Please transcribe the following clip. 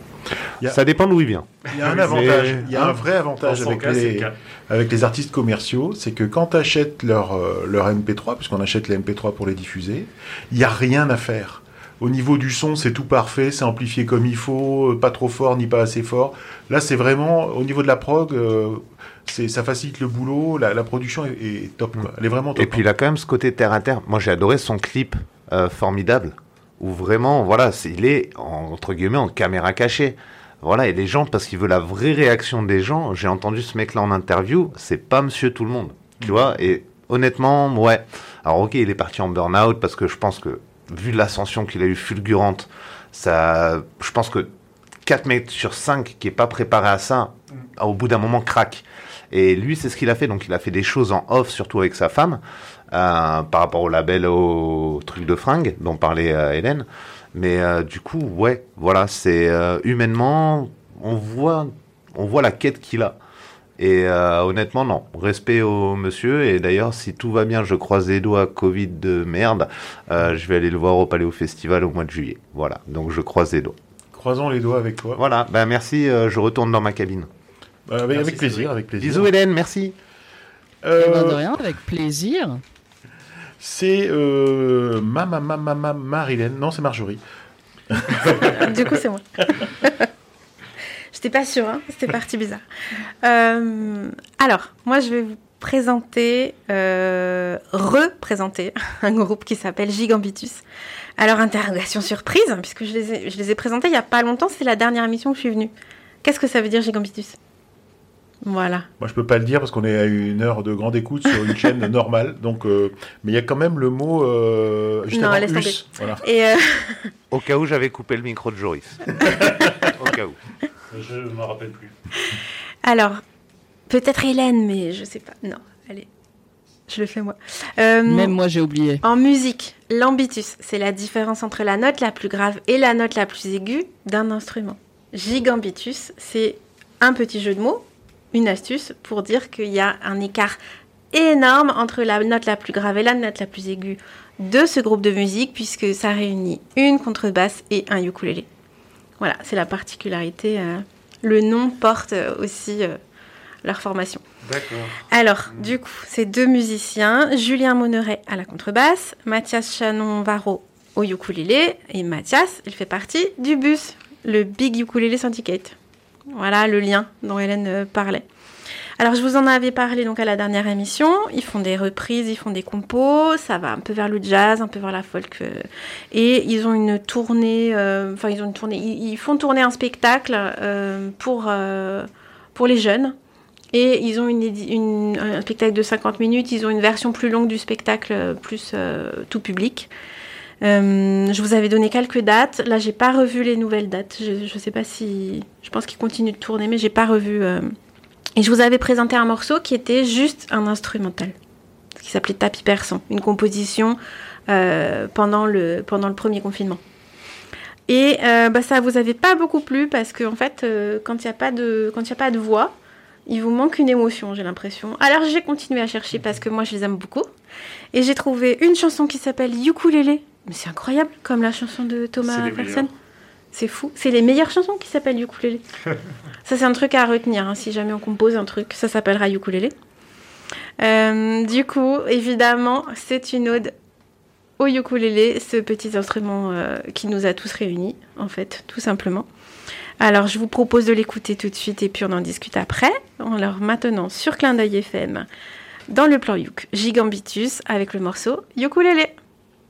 A- Ça dépend d'où il vient. Il y a un avantage, il y a hein, un vrai avantage avec cas, les, le avec les artistes commerciaux, c'est que quand tu achètes leur, euh, leur MP3, puisqu'on achète les MP3 pour les diffuser, il n'y a rien à faire. Au niveau du son, c'est tout parfait, c'est amplifié comme il faut, euh, pas trop fort ni pas assez fort. Là, c'est vraiment, au niveau de la prog, euh, c'est, ça facilite le boulot, la, la production est, est top, quoi. Elle est vraiment top. Et puis il a quand même ce côté terre à terre. Moi j'ai adoré son clip euh, formidable où vraiment voilà, il est en- entre guillemets en caméra cachée. Voilà, et les gens, parce qu'il veut la vraie réaction des gens, j'ai entendu ce mec-là en interview, c'est pas monsieur tout le monde. Tu vois, et honnêtement, ouais. Alors ok, il est parti en burn-out parce que je pense que vu l'ascension qu'il a eu fulgurante, ça, je pense que 4 mètres sur 5 qui est pas préparé à ça, au bout d'un moment craque. Et lui, c'est ce qu'il a fait. Donc, il a fait des choses en off, surtout avec sa femme, euh, par rapport au label, au truc de fringues dont parlait euh, Hélène. Mais euh, du coup, ouais, voilà, c'est humainement, on voit, on voit la quête qu'il a. Et euh, honnêtement, non. Respect au monsieur. Et d'ailleurs, si tout va bien, je croise les doigts, Covid de merde, euh, je vais aller le voir au Paléo Festival au mois de juillet. Voilà. Donc, je croise les doigts. Croisons les doigts avec toi. Voilà. Ben, merci. euh, je retourne dans ma cabine. Bah, avec, avec plaisir, avec plaisir. Bisous, Hélène. Merci. Euh, Eh ben, de rien, avec plaisir. c'est euh, ma, ma, ma, ma, ma, Marilène. Non, c'est Marjorie. du coup, c'est moi. J'étais pas sûre, hein, c'était parti bizarre. Euh, alors, moi, je vais vous présenter, euh, représenter un groupe qui s'appelle Gigambitus. Alors, interrogation surprise, puisque je les ai, je les ai présentés il y a pas longtemps, c'est la dernière émission que je suis venue. Qu'est-ce que ça veut dire Gigambitus? Voilà. Moi, je peux pas le dire parce qu'on est à une heure de grande écoute sur une chaîne normale. Donc, euh, mais il y a quand même le mot euh, juste Non, avant laisse tomber. us. Voilà. Et euh, Au cas où j'avais coupé le micro de Joris. Au cas où. Je me rappelle plus. alors, peut-être Hélène, mais je sais pas. Non, allez, je le fais moi. Euh, Même moi, j'ai oublié. En musique, l'ambitus, c'est la différence entre la note la plus grave et la note la plus aiguë d'un instrument. Gigambitus, c'est un petit jeu de mots, une astuce pour dire qu'il y a un écart énorme entre la note la plus grave et la note la plus aiguë de ce groupe de musique, puisque ça réunit une contrebasse et un ukulélé. Voilà, c'est la particularité. euh, le nom porte euh, aussi euh, leur formation. D'accord. Alors, du coup, ces deux musiciens, Julien Monneret à la contrebasse, Mathias Chanon-Varro au ukulélé, et Mathias, il fait partie du bus, le Big Ukulele Syndicate. Voilà le lien dont Hélène parlait. Alors, je vous en avais parlé donc à la dernière émission. Ils font des reprises, ils font des compos, ça va un peu vers le jazz, un peu vers la folk. euh, et ils ont une tournée, euh, enfin, ils ont une tournée, ils, font tourner un spectacle euh, pour, pour les jeunes. Et ils ont une, un spectacle de 50 minutes, ils ont une version plus longue du spectacle, plus tout public. Je vous avais donné quelques dates. Là, j'ai pas revu les nouvelles dates. Je, je sais pas si. Je pense qu'ils continuent de tourner, mais j'ai pas revu. Et je vous avais présenté un morceau qui était juste un instrumental, qui s'appelait Tapis persan, une composition euh, pendant, le, pendant le premier confinement. Et euh, bah, ça vous avait pas beaucoup plu parce qu'en en fait, euh, quand il n'y a, pas de- quand il y a pas de voix, il vous manque une émotion, j'ai l'impression. Alors j'ai continué à chercher parce que moi je les aime beaucoup. Et j'ai trouvé une chanson qui s'appelle Ukulele. Mais c'est incroyable, comme la chanson de Thomas meilleures. C'est fou. C'est les meilleures chansons qui s'appellent Ukulele. ça, c'est un truc à retenir. hein, si jamais on compose un truc, ça s'appellera Ukulele. Euh, du coup, évidemment, c'est une ode au ukulélé, ce petit instrument euh, qui nous a tous réunis, en fait, tout simplement. Alors, je vous propose de l'écouter tout de suite et puis on en discute après. Alors, maintenant, sur Clin d'œil FM, dans le plan Yuk, Gigambitus avec le morceau Ukulélé.